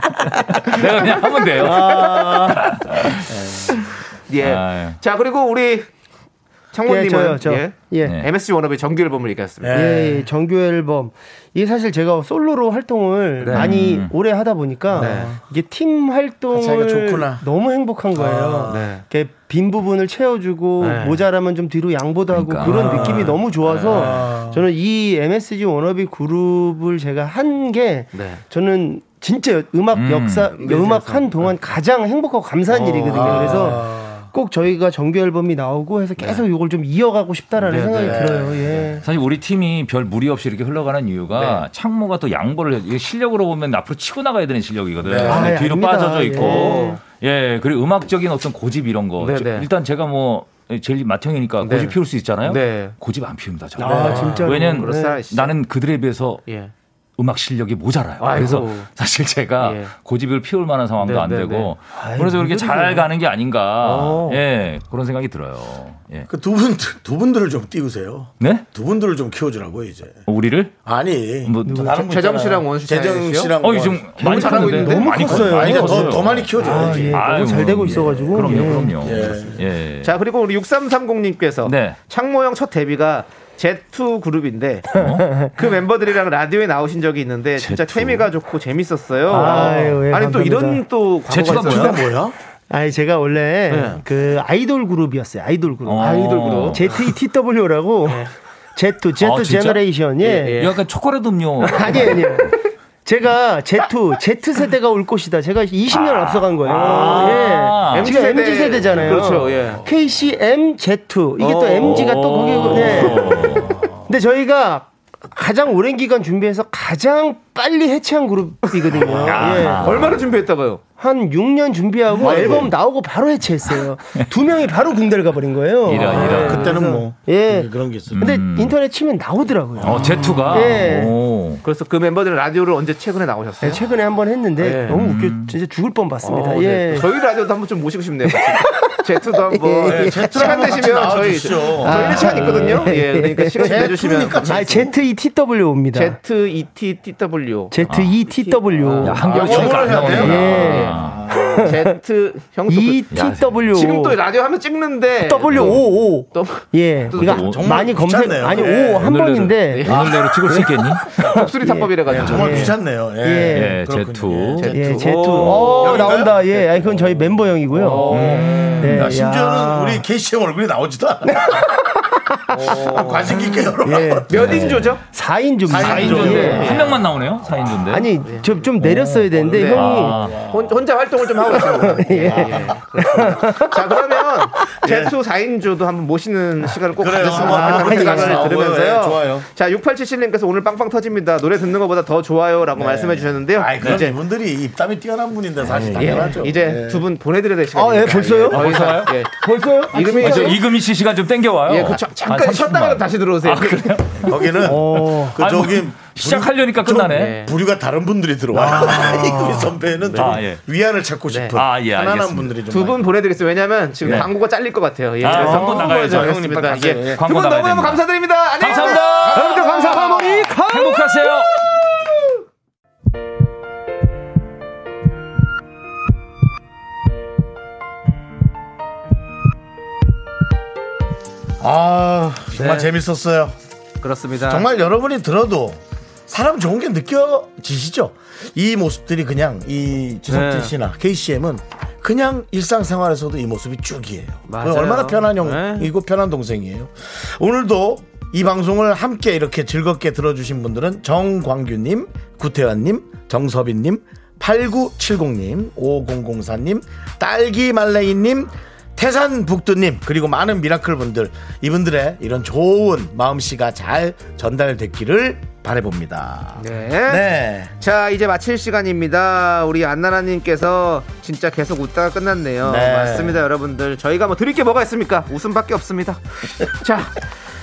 내가 그냥 하면 돼요. 아. 예. 아유. 자 그리고 우리 창모님은 예, 저요, 저. 예. 예. MSG 워너비 정규 앨범을 얘기했습니다. 예, 예, 정규 앨범. 이게 사실 제가 솔로로 활동을 네. 많이 음. 오래 하다 보니까 네. 이게 팀 활동을 자기가 좋구나. 너무 행복한 아, 거예요. 네. 이렇게 빈 부분을 채워주고 네. 모자라면 좀 뒤로 양보도 하고 그러니까. 그런 아. 느낌이 너무 좋아서 저는 이 MSG 워너비 그룹을 제가 한 게 네. 저는 진짜 음악 음. 역사 음악 한 동안 가장 행복하고 감사한 어. 일이거든요. 아. 그래서 꼭 저희가 정규 앨범이 나오고 해서 계속 이걸 좀 이어가고 싶다라는 네, 생각이 네. 들어요. 예. 사실 우리 팀이 별 무리 없이 이렇게 흘러가는 네. 이유가 창모가 또 양보를 해. 이게 실력으로 보면 앞으로 치고 나가야 되는 실력이거든. 네. 근데 아, 예, 뒤로 압니다. 빠져져 있고. 예. 그리고 음악적인 어떤 고집 이런 거. 네, 저- 네. 일단 제가 뭐 제일 맏형이니까 네. 고집 피울 수 있잖아요. 네. 고집 안 피웁니다. 저는. 아, 진짜로? 왜냐면 네. 그런 그렇죠. 사람이시죠? 예. 나는 그들에 비해서 음악 실력이 모자라요. 그래서 아이고. 사실 제가 고집을 피울 만한 상황도 네, 안 네, 되고 네. 아이고, 그래서 뭐. 그렇게 잘 그래요? 가는 게 아닌가. 어. 예, 그런 생각이 들어요. 예. 그 두 분, 두 분들을 좀 띄우세요. 네? 어, 두 분들을 좀 키워주라고 이제. 우리를? 아니. 뭐 다른 분 재정 있잖아요. 씨랑 원수 재정 차이시요? 씨랑. 뭐 어, 원. 요즘 많이 잘하고 컸는데. 있는데? 많이 컸어요. 아니, 그러니까 더, 컸어요. 더 많이 키워줘야지. 아, 예. 너무 아유, 잘 되고 예. 있어가지고. 그럼요, 예. 그럼요. 예. 자 그리고 우리 6330님께서 창모형 첫 데뷔가 Z2 그룹인데 그 멤버들이랑 라디오에 나오신 적이 있는데 진짜 케미가 좋고 재밌었어요. 아유, 예, 아니 또 감사합니다. 이런 또 제주가 과거가 아, 있어요. 예. 뭐야? 아니 제가 원래 네. 그 아이돌 그룹이었어요. 아이돌 그룹. 어. 아이돌 그룹. ZETW라고 네. Z2, Z2 아, 진짜? 제너레이션. 예. 예, 예. 약간 초콜릿 음료. 아니에요, 아니에요. 예, 제가 Z2, Z 세대가 올 것이다. 제가 20년 앞서간 거예요. 아. 예. MZ 지금 세대. MZ 세대잖아요. 그렇죠, 예. KCM Z2. 이게 또 어. MG가 또 거기 네. 근데 저희가 가장 오랜 기간 준비해서 가장 빨리 해체한 그룹이거든요. 예. 얼마나 준비했다고요? 한 6년 준비하고 아이고. 앨범 나오고 바로 해체했어요. 두 명이 바로 군대를 가버린 거예요. 이런, 이런. 그때는 뭐. 예. 그런 게 있어요. 근데 음. 인터넷 치면 나오더라고요. 어, 제투가. 예. 오. 그래서 그 멤버들은 라디오를 언제 최근에 나오셨어요? 네, 최근에 한 번 했는데 예. 너무 웃겨 진짜 죽을 뻔 봤습니다. 어, 네. 예. 저희 라디오도 한번 좀 모시고 싶네요. 제트도 한번 예, 예. 시간 제트랑 아, 되시면 같이 저희 나와주시죠. 저희 시간 있거든요. 예, 그러니까 시간 좀 내주시면 아, Z2TW입니다. Z E T T W 아. Z2TW. E 야, 아. 한글 아, 영어로 해야 돼요? 예. E Z 형도 ETW. 지금 또 라디오 하면 찍는데 W55. 예. 또 이거 정말 많이 검색 귀찮네요. 아니 예. 5 한 오늘내로- 번인데 예. 오늘내로 찍을 수 있겠니? 목소리 타법이라 가지고 정말 귀찮네요. 예. 예. 예, 제투. 네, 예, Z2. 어, 나온다. 예. 아니 그건 저희 멤버 형이고요. 네, 나 야. 심지어는 우리 케이씨 형 얼굴이 나오지도 않아. 아, 관심 깊게 열어. 몇 인조죠? 예, 4인조. 예. 한 명만 나오네요. 4인조인데. 아니 좀, 좀 내렸어야 되는데 네. 형이 아. 혼- 혼자 활동을 좀 하고 있어요. 예. 자 그러면 제수 4인조도 한번 모시는 시간을 꼭 그래요. 가졌으면 한번 하는 그런 해보세요. 생각을 아, 들으면서요. 예, 좋아요. 자 6877님께서 오늘 빵빵 터집니다. 노래 듣는 것보다 더 좋아요라고 말씀해 주셨는데요. 아니, 그런 분들이 입담이 뛰어난 분인데 사실 예, 당연하죠. 이제 예. 두 분 보내드려야 될 시간입니다. 예, 벌써요? 아, 벌써요? 예. 벌써요? 이름이 아, 저 이금희 씨 시간 좀 땡겨와요. 아, 예, 그 자- 잠깐 쉬었다가 다시 들어오세요. 예. 거기는 어. 그 아니, 뭐, 저기 시작하려니까 좀 끝나네. 예. 부류가 다른 분들이 들어와요. 아. 이금희 네. 선배는 좀 아, 예. 위안을 찾고 네. 싶은 아, 예, 편안한 분들이 좀 두 분 보내드리겠습니다. 왜냐하면 지금 네. 광고가 잘릴 것 같아요. 예, 아, 그래서 광고 홍보를 나가야죠. 좀 형님 하겠습니다. 빨리 가세요. 예. 예. 두분 광고 나가야 너무너무 됩니다. 감사드립니다. 안녕히 감사합니다. 가세요. 여러분들 감사합니다. 행복하세요. 아 정말 네. 아. 재밌었어요. 그렇습니다. 정말 여러분이 들어도 사람 좋은 게 느껴지시죠? 이 모습들이 그냥 이 지석진 네. 씨나 KCM은 그냥 일상생활에서도 이 모습이 쭉이에요. 맞아요. 네. 얼마나 편한 형이고 편한 동생이에요. 오늘도 이 방송을 함께 이렇게 즐겁게 들어주신 분들은 정광규님, 구태환님, 정서빈님, 8970님, 5004님, 딸기말레이님, 태산북두님, 그리고 많은 미라클 분들, 이분들의 이런 좋은 마음씨가 잘 전달됐기를 바래봅니다. 네. 자, 이제 마칠 시간입니다. 우리 안나라님께서 진짜 계속 웃다가 끝났네요. 네. 맞습니다, 여러분들. 저희가 뭐 드릴 게 뭐가 있습니까? 웃음밖에 없습니다. 자,